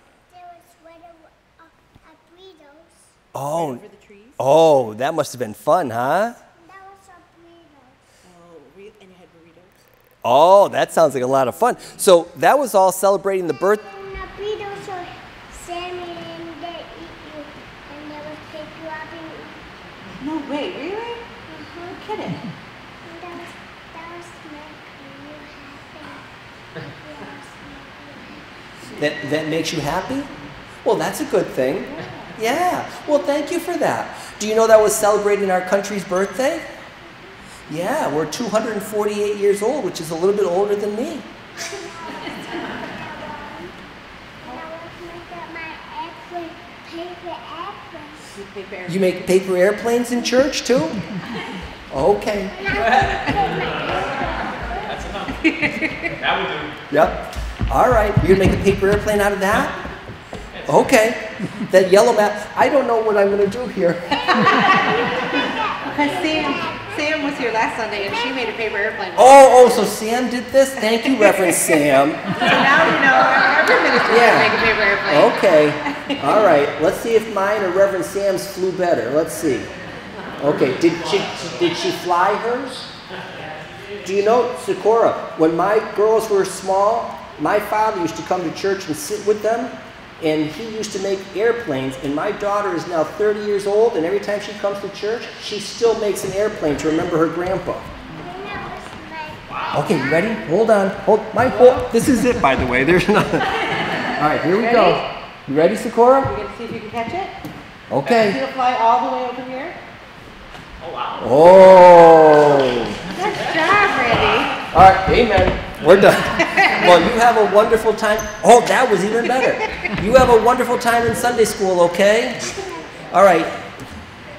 There was weather uh, at. Oh, the trees. oh, that must have been fun, huh? That was a burritos. Oh, re- and you had burritos. Oh, that sounds like a lot of fun. So that was all celebrating the birth. And the burritos are salmon and they eat you. And they will pick you up and eat. No way, really? Uh-huh. No kidding. And that was, that was making you happy. That was making you happy. That that makes you happy? Well, that's a good thing. Yeah. Well, thank you for that. Do you know that was celebrating our country's birthday? Yeah, we're 248 years old, which is a little bit older than me. And I was making my airplane, paper airplane. You. You make paper airplanes in church too? Okay. That's enough. That would do. Yep. All right. You're gonna make a paper airplane out of that? Okay. That yellow map. I don't know what I'm gonna do here. Because Sam, Sam was here last Sunday and she made a paper airplane. Oh, oh, so Sam did this? Thank you, Reverend Sam. So now you know every minister Yeah. can make a paper airplane. Okay. All right. Let's see if mine or Reverend Sam's flew better. Let's see. Okay. Did she did she fly hers? Do you know, Sakura, when my girls were small, my father used to come to church and sit with them, and he used to make airplanes. And my daughter is now 30 years old, and every time she comes to church, she still makes an airplane to remember her grandpa. And that was my Okay, you ready? Hold on. Hold my hold. This is it, by the way. There's nothing. All right, here we go. You ready, Sakura? You're gonna see if you can catch it? See Okay. it'll fly all the way over here? Oh wow. Oh. Good job, Randy. All right, amen. We're done. Well, you have a wonderful time. Oh, that was even better. You have a wonderful time in Sunday school, okay? All right.